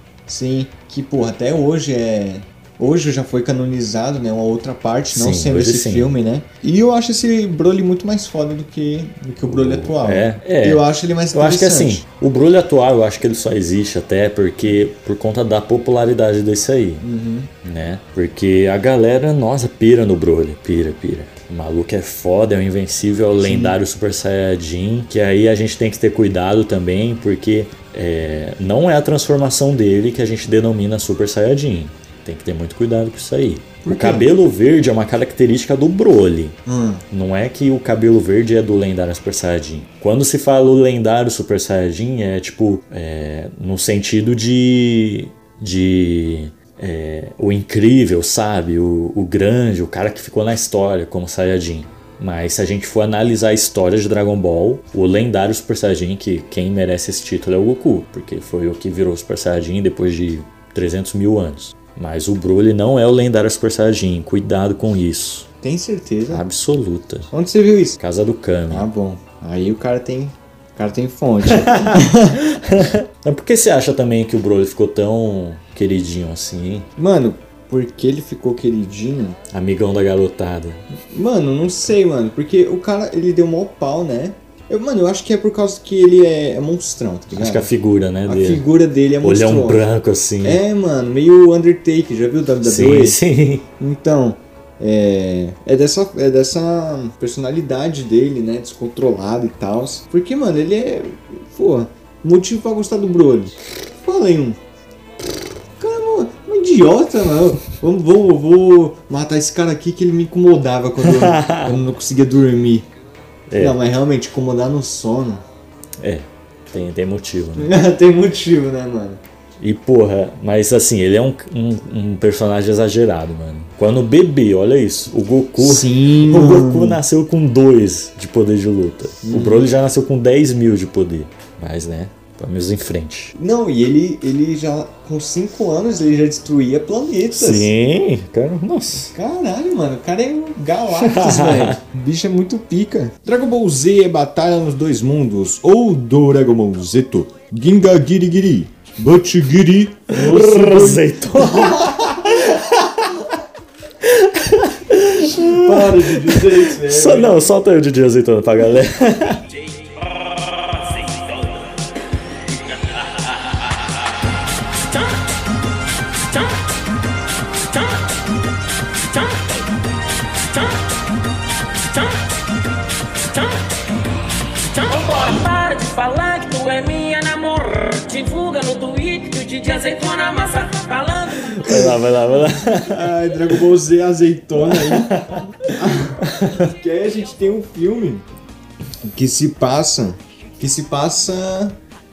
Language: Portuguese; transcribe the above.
Sim, que porra, até hoje é. Hoje já foi canonizado, né? Uma outra parte, não Sim, sendo hoje esse sim. filme, né? E eu acho esse Broly muito mais foda do que, do que o Broly atual. É, é. Eu acho ele mais Eu acho que interessante. assim, o Broly atual, eu acho que ele só existe até porque por conta da popularidade desse aí, Uhum. né? Porque a galera, nossa, pira no Broly, pira, pira. O maluco é foda, é o invencível, é o lendário Super Saiyajin, que aí a gente tem que ter cuidado também, porque é, não é a transformação dele que a gente denomina Super Saiyajin. Tem que ter muito cuidado com isso aí. O cabelo verde é uma característica do Broly. Não é que o cabelo verde é do lendário Super Saiyajin. Quando se fala o lendário Super Saiyajin, é tipo. é, no sentido de. de. é, o incrível, sabe? O, o grande, o cara que ficou na história como Saiyajin. Mas se a gente for analisar a história de Dragon Ball, o lendário Super Saiyajin, que quem merece esse título é o Goku, porque foi o que virou Super Saiyajin depois de 300 mil anos. Mas o Broly não é o lendário Super Saiyajin, cuidado com isso. Tem Ah. certeza? Absoluta. Onde você viu isso? Casa do Kami. Ah, bom. Aí o cara tem. O cara tem fonte. Mas por que você acha também que o Broly ficou tão queridinho assim, hein? mano, porque ele ficou queridinho? Amigão da garotada. Mano, não sei, mano. Porque o cara, ele deu mó pau, né? Eu, mano, eu acho que é por causa que ele é, é monstrão, tá ligado? Acho que a figura, né, A dele. figura dele é monstrão. Olhão branco assim. É, mano, meio Undertaker, já viu o WWE? sim, sim. Então, é, é, dessa, é dessa personalidade dele, né? Descontrolado e tal. Porque, mano, ele é. Pô, motivo pra gostar do Broly. Fala aí um. Cara, é um- um idiota, mano. Vou, vou, vou matar esse cara aqui que ele me incomodava quando eu, eu não conseguia dormir. É. Não, mas realmente, incomodar no sono. É, tem, tem motivo, né? Tem motivo, né, mano? E porra, mas assim, ele é um, um- um personagem exagerado, mano. Quando bebê, olha isso. O Goku. Sim, O Goku nasceu com 2 de poder de luta. O Broly já nasceu com 10 mil de poder. Mas, né? Vamos em frente. Não, e ele, ele já, com 5 anos, ele já destruía planetas. Sim, cara. Nossa. Caralho, mano, o cara é um Galactus, velho. O bicho é muito pica. Dragon Ball Z é batalha nos dois mundos, ou do Dragon Ball Zeto, Ginga Giri Giri, Butchigiri, Para de dizer isso, velho. Só, não, solta aí o DJ Azeitona pra galera. Para de falar que tu é minha namorada. Divulga no Twitter que o DJ azeitona massa falando. Vai lá, vai lá, vai lá. Ai, Dragon Ball Z é azeitona aí. que aí a gente tem um filme que se passa, que se passa